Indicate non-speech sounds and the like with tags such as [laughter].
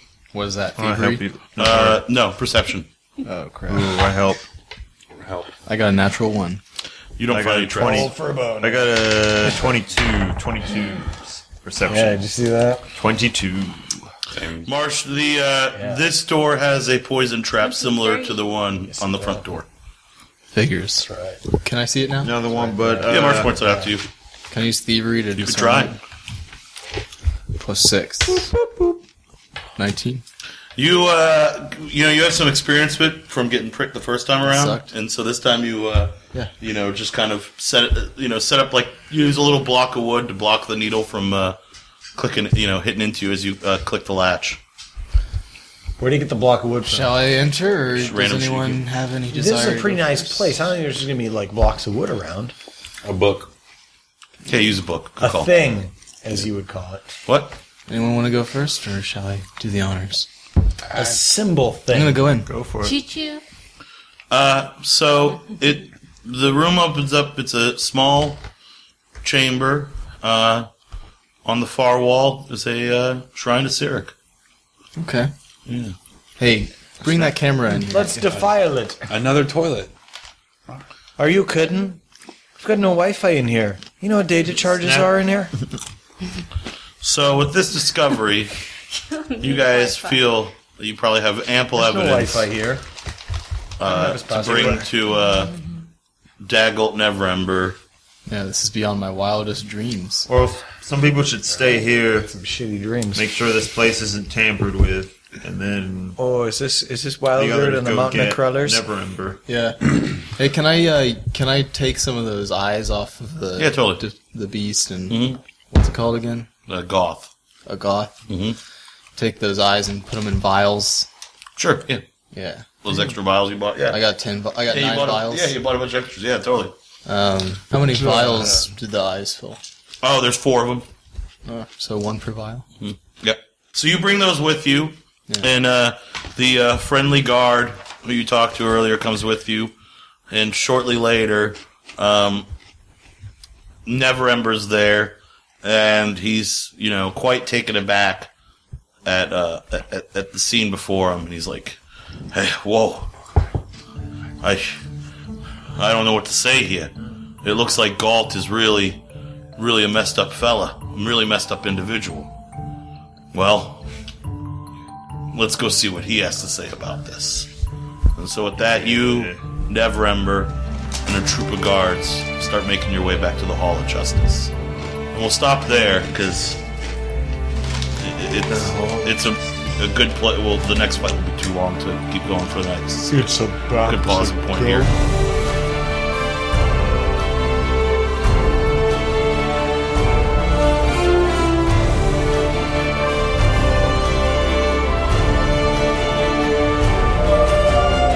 What is that? I help thievery? you. Uh, no, perception. Oh Ooh, crap! I help. I got a natural one. You don't I got find any a traps. 20. Hold for a bone. I got a 22. 22 perception. Yeah, did you see that? 22. Marsh, the uh, Yeah. this door has a poison trap similar to the one on the front door. Figures. That's Can I see it now? Another one, but uh, yeah, Marsh points it out to you. Can I use thievery to You could discern try. it? Plus six. Nineteen. You uh, you know, you have some experience with from getting pricked the first time around, Sucked. and so this time you uh, Yeah. you know, just kind of set it, you know, set up like use a little block of wood to block the needle from uh, clicking, you know, hitting into you as you uh, click the latch. Where do you get the block of wood from? Shall I enter, or does random anyone shaking. have any This desire? is a to pretty go nice first? place. I don't think there's just gonna be like blocks of wood around. A book. Okay, use a book. Good A call. thing, as you would call it. What? Anyone want to go first, or shall I do the honors? A symbol I'm thing. gonna go in. go for it. Choo choo. Uh, so it the room opens up. It's a small chamber. Uh, on the far wall is a uh, shrine to Sirik. Okay. Hey, bring that camera in. here. Let's defile it. Another toilet. Are you kidding? We've got no Wi-Fi in here. You know what data charges Snap. are in here? So with this discovery, you guys feel that you probably have ample There's no evidence Wi-Fi here. uh, That was to possible. bring to uh, Dagult Nevrember. Yeah, this is beyond my wildest dreams. Or if some people should stay here, Some shitty dreams. make sure this place isn't tampered with, and then Oh, is this is this Wild the others Bird and the go Mountain get of Crawlers? Neverember. Yeah. [clears throat] hey, can I uh, can I take some of those eyes off of the Yeah, totally. d- the beast and Mhm. what's it called again? Uh, Goth. A goth. Mhm. Take those eyes and put them in vials. Sure. Yeah. Yeah, Those extra vials you bought. Yeah. I got ten. vi- I got yeah, you nine bought a- vials. yeah, you bought a bunch of extras. Yeah, totally. um, how many vials did the eyes fill? Oh, there's four of them. Uh, so one per vial. Yep. So you bring those with you, Yeah. and uh, the uh, friendly guard who you talked to earlier comes with you, and shortly later, um, Never Ember's there, and he's you know quite taken aback at uh, at, at the scene before him, and he's like, "Hey, whoa, I I don't know what to say here. It looks like Galt is really." Really a messed up fella. I'm really messed up individual. Well, let's go see what he has to say about this. And so, with that, you, Never Ember, and a troop of guards start making your way back to the Hall of Justice. And we'll stop there because it's it's a, a good play. Well, the next fight will be too long to keep going for that. It's a good pausing point here.